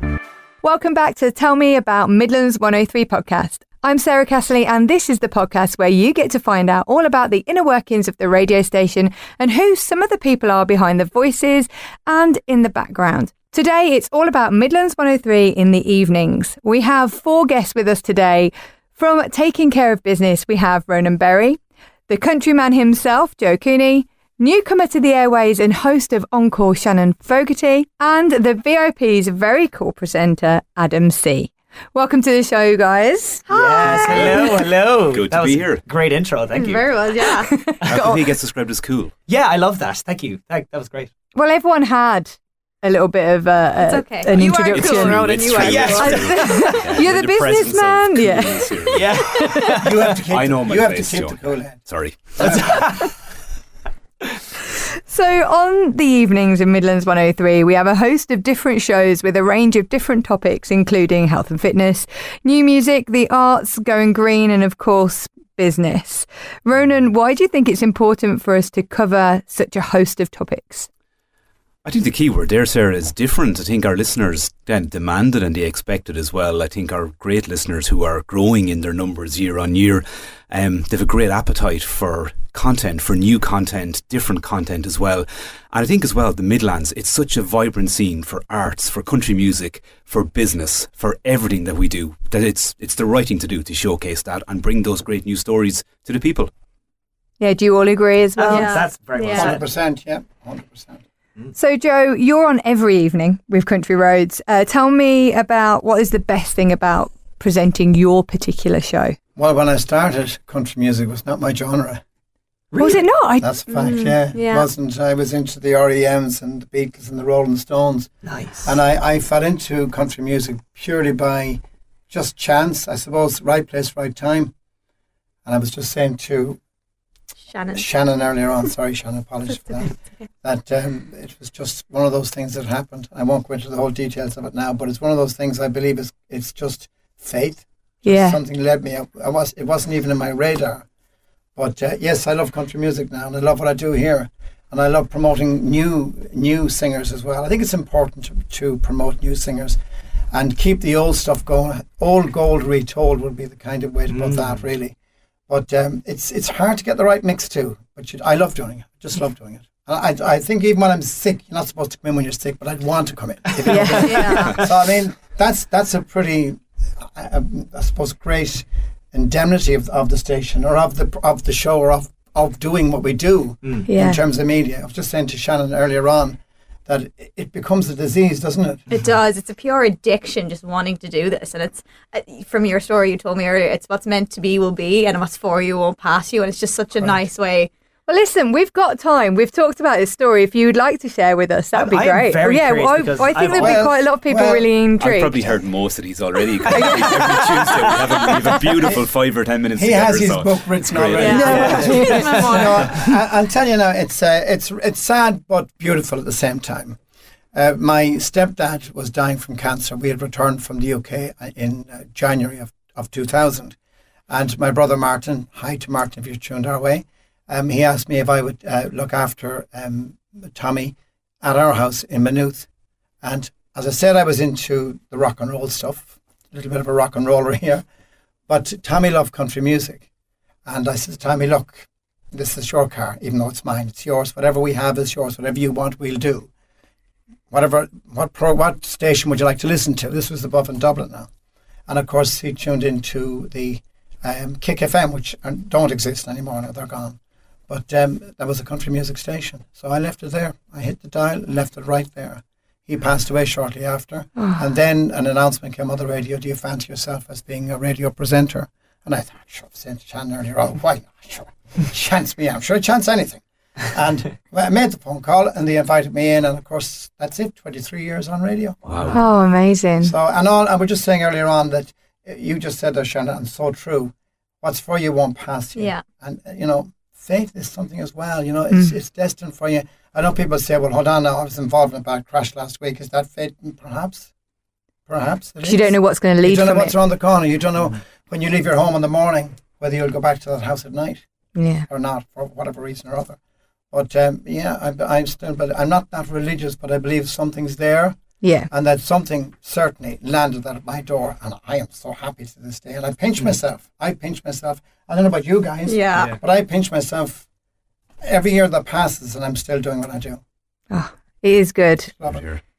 Welcome back to Tell Me About Midlands 103 podcast. I'm Sarah Castley, and this is the podcast where you get to find out all about the inner workings of the radio station and who some of the people are behind the voices and in the background. Today, it's all about Midlands 103 in the evenings. We have four guests with us today. From Taking Care of Business, we have Ronan Berry, the countryman himself, Joe Cooney, newcomer to the airways and host of Encore, Shannon Fogerty, and the VIP's very cool presenter, Adam C. Welcome to the show, guys. Yes, hello, hello. Good to be here. Great intro, thank you. Very well, yeah. How come he gets described as cool? Yeah, I love that. Thank you. Thank, that was great. well, everyone had a little bit of uh, a, It's okay. an You are introduction. cool, Ronan, It's you are true. Yes. You're the presence of businessman, yeah. Yeah. You have to keep. I know my You have place, to keep Joe. the cool head. Sorry. So, on the evenings in Midlands 103, we have a host of different shows with a range of different topics, including health and fitness, new music, the arts, going green, and of course, business. Ronan, why do you think it's important for us to cover such a host of topics? I think the key word there, Sarah, is different. I think our listeners then demand it and they expect it as well. I think our great listeners who are growing in their numbers year on year, um, they have a great appetite for content, for new content, different content as well. And I think as well, the Midlands, it's such a vibrant scene for arts, for country music, for business, for everything that we do, that it's, it's the right thing to do to showcase that and bring those great new stories to the people. Yeah, do you all agree as well? That's, that's very well Yeah. Hundred said. percent. Yeah, hundred percent. So, Joe, you're on every evening with Country Roads. Uh, tell me about what is the best thing about presenting your particular show. Well, when I started, country music was not my genre. Was it not? I, That's a fact. yeah. yeah. it wasn't. I was into the REMs and the Beatles and the Rolling Stones, Nice. and I, I fell into country music purely by just chance, I suppose. Right place, right time. And I was just saying to Shannon. Shannon earlier on, sorry, Shannon, apologies for that, that um, it was just one of those things that happened. I won't go into the whole details of it now, but it's one of those things I believe is it's just fate. yeah. Something led me. up. I was. It wasn't even in my radar. But uh, yes, I love country music now, and I love what I do here, and I love promoting new new singers as well. I think it's important to, to promote new singers, and keep the old stuff going. Old gold retold would be the kind of way to put that, really. But um, it's it's hard to get the right mix too. But you, I love doing it. Just love doing it. I, I think even when I'm sick, you're not supposed to come in when you're sick, but I'd want to come in. if you know what I mean. Yeah. So I mean, that's that's a pretty, I, I suppose, great indemnity of, of the station or of the of the show or of of doing what we do Yeah. in terms of media. I was just saying to Shannon earlier on that it- it becomes a disease, doesn't it? It does. It's a pure addiction just wanting to do this. And it's uh, from your story you told me earlier, it's what's meant to be will be, and what's for you won't pass you. And it's just such a nice way. Well, listen, we've got time. We've talked about this story. If you would like to share with us, that would be I'm great. very yeah, well, I, I think I've there'd be quite a lot of people well, really I've probably heard most of these already. 'cause every, every Tuesday we have, a, we have a beautiful five or ten minutes He together. has his so book written great. already. Yeah. you know, I, I'll tell you now, it's uh, it's it's sad but beautiful at the same time. Uh, my stepdad was dying from cancer. We had returned from the UK in uh, January of, of 2000. And my brother Martin, hi to Martin if you're tuned our way, um, he asked me if I would uh, look after um, Tommy at our house in Maynooth. And as I said, I was into the rock and roll stuff, a little bit of a rock and roller here. But Tommy loved country music. And I said, Tommy, look, this is your car, even though it's mine, it's yours. Whatever we have is yours. Whatever you want, we'll do. Whatever, what pro, what station would you like to listen to? This was above in Dublin now, and of course he tuned into the um, Kick FM, which uh, don't exist anymore now; they're gone. But um, that was a country music station, so I left it there. I hit the dial, and left it right there. He passed away shortly after, and then an announcement came on the radio: "Do you fancy yourself as being a radio presenter?" And I thought, sure, I've seen Shannon earlier on. Why not? Sure, chance me. I'm sure chance anything. And I made the phone call, and they invited me in, and of course that's it. Twenty three years on radio. Wow. Oh, amazing. So and all, I was just saying earlier on that uh, you just said that, Shannon, and so true. What's for you won't pass you. Yeah. And you know, fate is something as well. You know, it's mm. it's destined for you. I know people say, "Well, hold on now. I was involved in a bad crash last week. Is that fate? Mm, perhaps, perhaps. 'Cause you don't know what's going to lead You don't know what's it. around the corner. You don't know mm. when you leave your home in the morning whether you'll go back to that house at night Yeah. or not for whatever reason or other. But um, yeah, I, I'm still, but I'm not that religious, but I believe something's there. Yeah. And that something certainly landed at my door, and I am so happy to this day. And I pinch mm-hmm. myself. I pinch myself. I don't know about you guys, Yeah. Yeah. but I pinch myself every year that passes, and I'm still doing what I do. Oh, it is good. Love it. Here.